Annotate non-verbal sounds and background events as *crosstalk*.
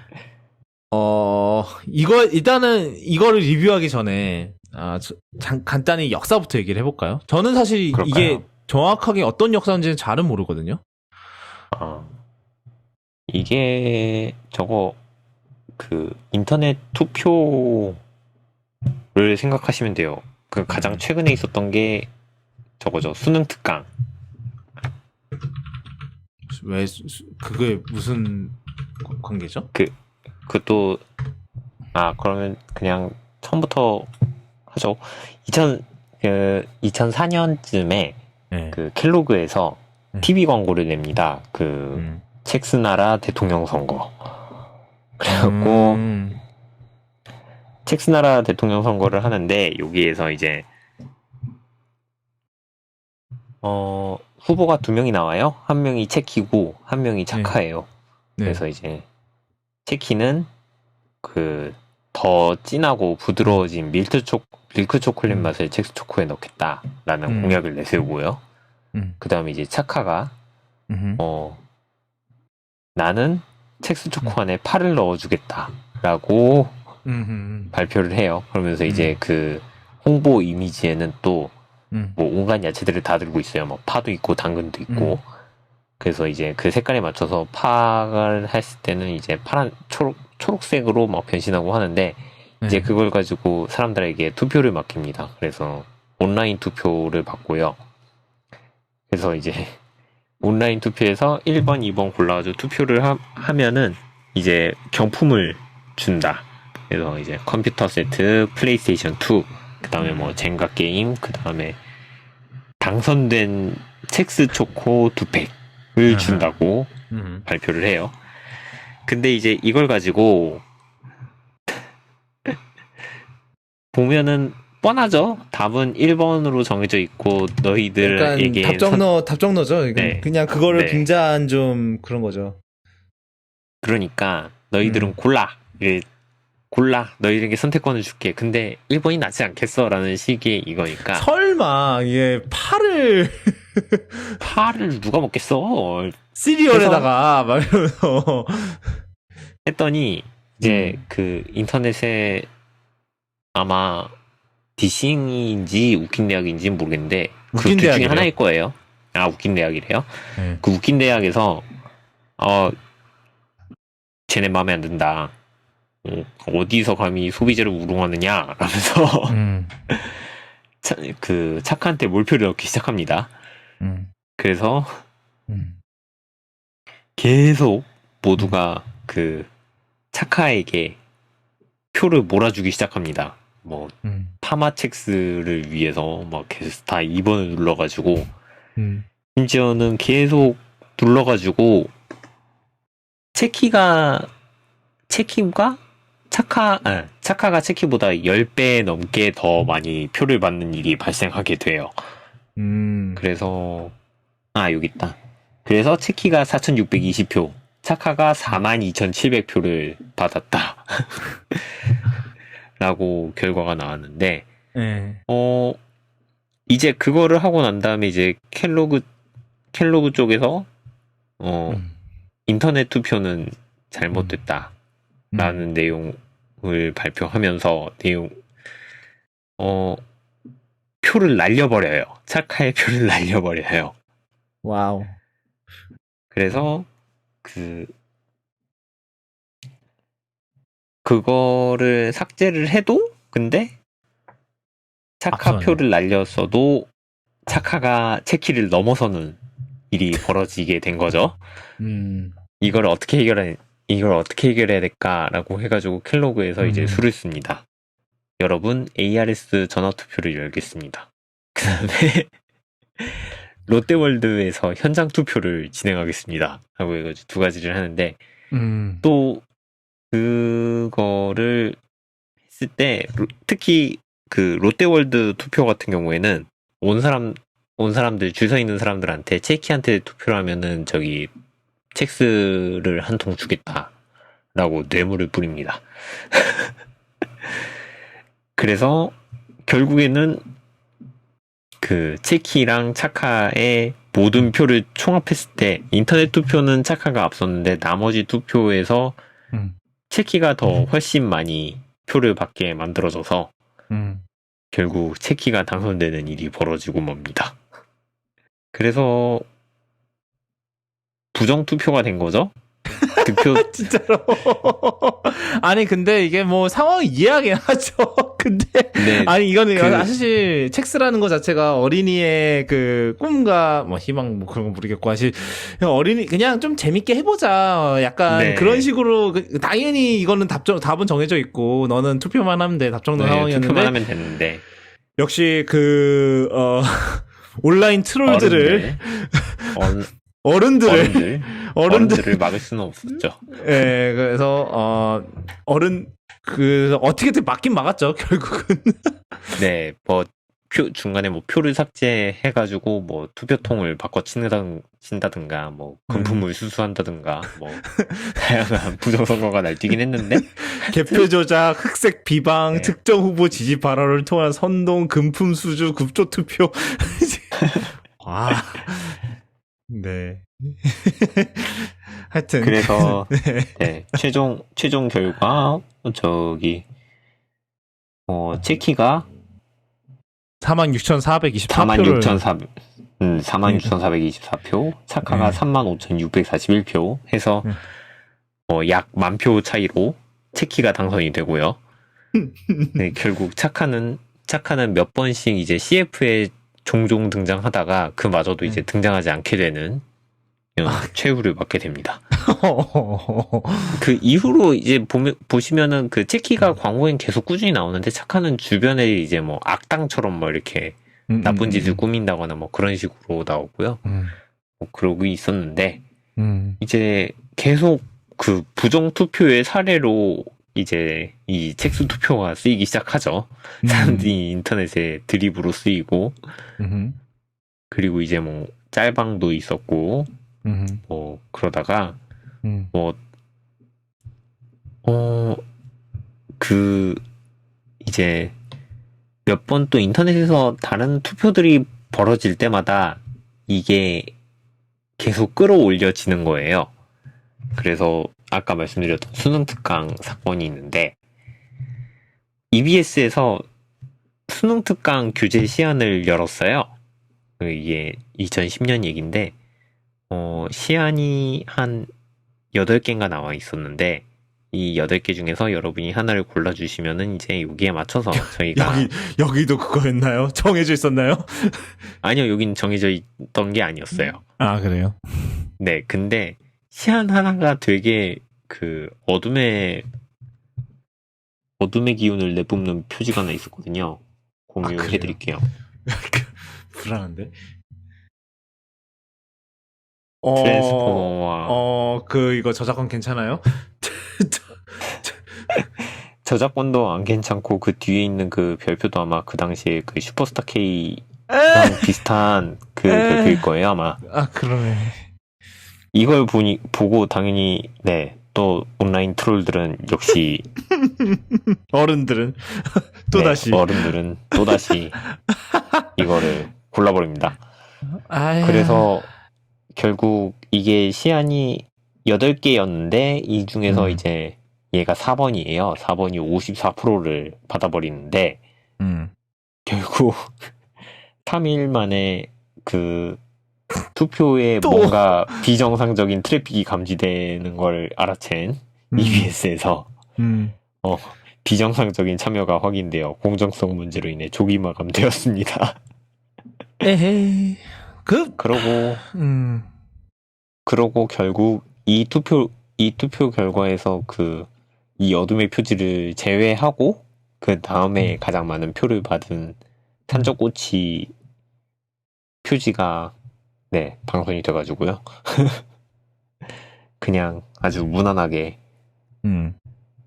어, 이거, 일단은 이거를 리뷰하기 전에, 아, 저- 잠- 간단히 역사부터 얘기를 해볼까요? 저는 사실 그럴까요? 이게 정확하게 어떤 역사인지는 잘은 모르거든요. 어, 이게 저거 그 인터넷 투표를 생각하시면 돼요. 그 가장 최근에 있었던 게 저거죠 수능 특강. 왜, 그게 무슨 관계죠? 그것도 아 그러면 그냥 처음부터 하죠. 2000 그 2004년쯤에 네. 그 켈로그에서 네. TV 광고를 냅니다. 그 음. 첵스나라 대통령 선거. 그래갖고 음. 첵스나라 대통령 선거를 하는데 여기에서 이제 어 후보가 두 명이 나와요. 한 명이 체키고 한 명이 차카예요. 네. 그래서 이제 체키는 그 더 진하고 부드러워진 밀트 초 밀크 초콜릿 음. 맛을 첵스 초코에 넣겠다라는 음. 공약을 내세우고요. 음. 그 다음에 이제 차카가 음. 어 나는 첵스 초코 안에 파를 넣어주겠다라고 음. 음. 발표를 해요. 그러면서 이제 음. 그 홍보 이미지에는 또 뭐 음. 온갖 야채들을 다 들고 있어요. 뭐 파도 있고 당근도 있고. 음. 그래서 이제 그 색깔에 맞춰서 파를 했을 때는 이제 파란 초록 초록색으로 막 변신하고 하는데 네. 이제 그걸 가지고 사람들에게 투표를 맡깁니다. 그래서 온라인 투표를 받고요. 그래서 이제 *laughs* 온라인 투표에서 1번, 2번 골라가지고 투표를 하, 하면은 이제 경품을 준다. 그래서 이제 컴퓨터 세트, 플레이스테이션 2, 그 다음에 뭐 젠가 게임, 그 다음에 당선된 첵스 초코 두 팩을 아하. 준다고 음. 발표를 해요. 근데 이제 이걸 가지고 보면은 뻔하죠. 답은 1번으로 정해져 있고 너희들에게 답정너 답정너죠. 이건 네. 그냥 그거를 네. 빙자한 좀 그런 거죠. 그러니까 너희들은 음. 골라. 예, 골라. 너희들에게 선택권을 줄게. 근데 1번이 낫지 않겠어라는 식의 이거니까 설마 예 파를 파를 누가 먹겠어? 시리얼에다가 막 이러면서 했더니 이제 음. 그 인터넷에 아마 디싱인지 웃긴 대학인지 는 모르겠는데 그 둘 중에? 하나일 거예요. 아 웃긴 대학이래요. 네. 그 웃긴 대학에서 어 쟤네 마음에 안 든다. 어, 어디서 감히 소비자를 우롱하느냐 라면서 음, *laughs* 차- 그 착한테 몰표를 넣기 시작합니다. 음, 그래서 음. 계속 모두가 그 차카에게 표를 몰아주기 시작합니다. 뭐 음, 파마첵스를 위해서 막 계속 다 2번을 눌러가지고 음. 심지어는 계속 눌러가지고 체키가 체키가 차카 아, 차카가 체키보다 10배 넘게 더 많이 표를 받는 일이 발생하게 돼요. 음. 그래서 아 여기 있다. 그래서 체키가 4,620표, 차카가 42,700표를 받았다. *laughs* 라고 결과가 나왔는데 네. 어, 이제 그거를 하고 난 다음에 이제 켈로그, 켈로그 쪽에서, 어, 음. 인터넷 투표는 잘못됐다. 음. 라는 내용을 발표하면서 내용, 어, 표를 날려버려요. 차카의 표를 *laughs* 날려버려요. 와우. 그래서, 그, 그거를 삭제를 해도, 근데, 차카. 표를 날렸어도, 차카가 체키를 넘어서는 일이 벌어지게 된 거죠. 음. 이걸 어떻게 해결해, 이걸 어떻게 해결해야 될까라고 해가지고 켈로그에서 이제 음. 수를 씁니다. 여러분, ARS 전화 투표를 열겠습니다. *laughs* 그 다음에, 롯데월드에서 현장 투표를 진행하겠습니다. 라고 해가지고 두 가지를 하는데, 음. 또 그거를 했을 때 로- 특히 그 롯데월드 투표 같은 경우에는 온 사람 온 사람들 줄 서 있는 사람들한테 체키한테 투표를 하면은 저기 첵스를 한 통 주겠다라고 뇌물을 뿌립니다. *laughs* 그래서 결국에는 그 체키랑 차카의 모든 표를 총합했을 때 인터넷 투표는 차카가 앞섰는데 나머지 투표에서 음. 체키가 더 훨씬 많이 표를 받게 만들어져서 음. 결국 체키가 당선되는 일이 벌어지고 맙니다. 그래서 부정 투표가 된 거죠. *laughs* 득표 진짜로. *laughs* 아니, 근데 이게 뭐 상황 이해하긴 하죠. *laughs* 근데, 네, 아니, 이거는 그- 사실 첵스라는 것 자체가 어린이의 그 꿈과 뭐 희망 뭐 그런 거 모르겠고, 사실 어린이, 그냥 좀 재밌게 해보자. 약간 네. 그런 식으로, 그- 당연히 이거는 답정, 답은 정해져 있고, 너는 투표만 하면 돼. 답정너 네, 상황이었는데, 투표만 하면 되는데 역시 그, 어, 온라인 트롤들을, 어른들, *laughs* 어른들을, 어른, 어른들 어른들 을 막을 수는 없었죠. 예, 그래서, 어, 어른, 그, 어떻게든 막긴 막았죠, *laughs* 결국은. 네, 뭐, 표, 중간에 뭐 표를 삭제해가지고 뭐 투표통을 바꿔 친다든, 친다든가 뭐 금품을 수수한다든가 뭐 *laughs* 다양한 부정선거가 날뛰긴 했는데 개표 조작, 흑색 비방, 네. 특정 후보 지지 발언을 통한 선동, 금품 수주, 급조 투표. 아, 네. *laughs* 하여튼. 그래서 *laughs* 네, 최종 최종 결과 저기 어 체키가 46,424표를. 46,400 음, 46,424표, 차카가 네. 35,641표 해서 네. 어, 약 만 표 차이로 체키가 당선이 되고요. *laughs* 네, 결국 차카는 차카는 몇 번씩 이제 CF에 종종 등장하다가 그마저도 이제 네. 등장하지 않게 되는 어, 최후를 맞게 됩니다. 어, *laughs* 그 이후로 이제 보면 보시면은 그 체키가 광고엔 계속 꾸준히 나오는데 차카는 주변에 이제 뭐 악당처럼 뭐 이렇게 음, 나쁜 음, 짓을 음, 꾸민다거나 뭐 그런 식으로 나오고요. 음, 뭐 그러고 있었는데 음. 이제 계속 그 부정 투표의 사례로 이제 이 책수 투표가 쓰이기 시작하죠. 사람들이 인터넷에 드립으로 쓰이고 음, 그리고 이제 뭐 짤방도 있었고 음, 뭐 그러다가 음. 뭐 어, 그, 이제, 몇 번 또 인터넷에서 다른 투표들이 벌어질 때마다 이게 계속 끌어올려지는 거예요. 그래서 아까 말씀드렸던 수능 특강 사건이 있는데, EBS에서 수능 특강 규제 시안을 열었어요. 그 이게 2010년 얘기인데, 어, 시안이 한 8개인가 나와 있었는데, 이 8개 중에서 여러분이 하나를 골라주시면은 이제 여기에 맞춰서 *laughs* 저희가, 여기, 여기도 그거였나요? 정해져 있었나요? *laughs* 아니요, 여긴 정해져 있던 게 아니었어요. 아, 그래요? 네, 근데 시안 하나가 되게 그 어둠의, 어둠의 기운을 내뿜는 표지가 하나 있었거든요. 공유해드릴게요. *laughs* 불안한데? 어, 트랜스포머와 어, 그, 이거 저작권 괜찮아요? *laughs* 저작권도 안 괜찮고 그 뒤에 있는 그 별표도 아마 그 당시에 그 슈퍼스타 K랑 에! 비슷한 그 에. 별표일 거예요 아마 아, 그러네. 이걸 보니 보고 당연히 네 또 온라인 트롤들은 역시 *laughs* 어른들은 *laughs* 또다시. 네, 어른들은 또 다시 *laughs* 이거를 골라버립니다. 아야. 그래서 결국 이게 시안이 8개였는데 이 중에서 음. 이제 얘가 4번이에요. 4번이 54%를 받아버리는데 음. 결국 3일 만에 그 투표에 또. 뭔가 비정상적인 트래픽이 감지되는 걸 알아챈 음. EBS에서 음. 비정상적인 참여가 확인되어 공정성 문제로 인해 조기 마감되었습니다. *laughs* 에헤이. 그, 그러고 음. 그러고 결국 이 투표 이 투표 결과에서 그 이 어둠의 표지를 제외하고 그 다음에 가장 많은 표를 받은 산적꼬치 표지가 네 방송이 돼가지고요. *laughs* 그냥 아주 무난하게 음.